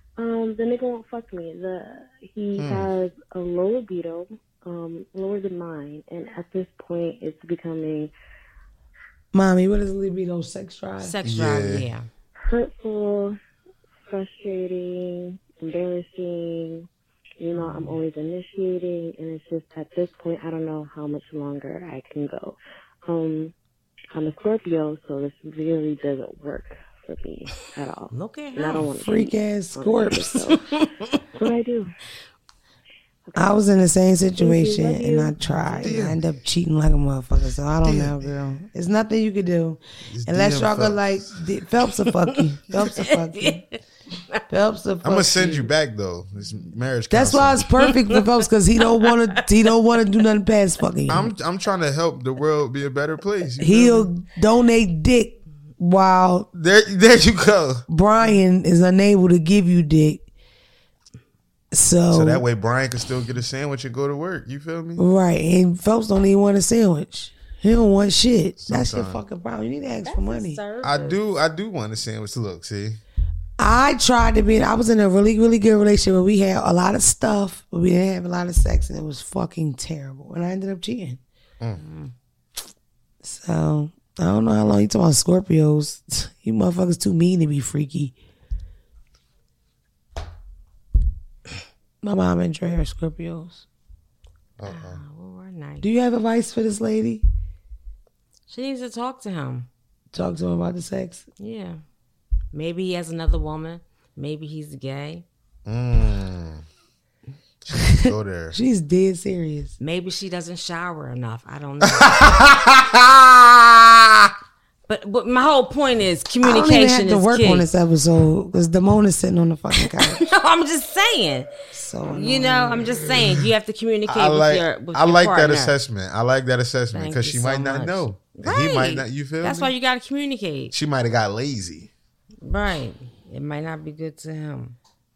Um, the nigga won't fuck me. The he has a low libido, um, lower than mine, and at this point it's becoming Mommy, what is libido sex drive? Sex drive, Yeah. yeah. hurtful, frustrating, embarrassing. You know, I'm always initiating, and it's just at this point, I don't know how much longer I can go. Um, I'm a Scorpio, so this really doesn't work for me at all. Look at And I her. don't want to Freak ass scorps. what I do. I was in the same situation Love you. and I tried. And I ended up cheating like a motherfucker. So I don't know, girl. It's nothing you could do. Unless damn y'all go Phelps. like D- Phelps a fuck you. Phelps a fuck you. Phelps a fuck I'm gonna send you back though. This marriage. That's counseling. why it's perfect for Phelps because he don't want to. He don't want to do nothing past fucking. you. I'm I'm trying to help the world be a better place. You feel me? He'll donate dick while there there you go. Brian is unable to give you dick. So, So that way Brian can still get a sandwich and go to work. You feel me? right, and Phelps don't even want a sandwich. He don't want shit. That's your Sometime. fucking problem. You need to ask for money. I do I do want a sandwich. Look, see, I tried to be. I was in a really, really good relationship where we had a lot of stuff, but we didn't have a lot of sex, and it was fucking terrible. And I ended up cheating. So I don't know how long you talking about Scorpios. You motherfuckers too mean to be freaky. My mom and Dre are Scorpios. Oh, nice. Do you have advice for this lady? She needs to talk to him. Talk to him about the sex. Yeah. Maybe he has another woman. Maybe he's gay. mm. Just go there. She's dead serious. Maybe she doesn't shower enough. I don't know. Ah! but, but my whole point is I don't even have communication to is work key. on this episode because Damona's sitting on the fucking couch. No, I'm just saying. so You annoying. know, I'm just saying you have to communicate I like with your with I your like partner. that assessment. I like that assessessment Thank because you she so might not much. know. And He Right. might not. You feel That's me? why you got to communicate. she might have got lazy. Right. It might not be good to him.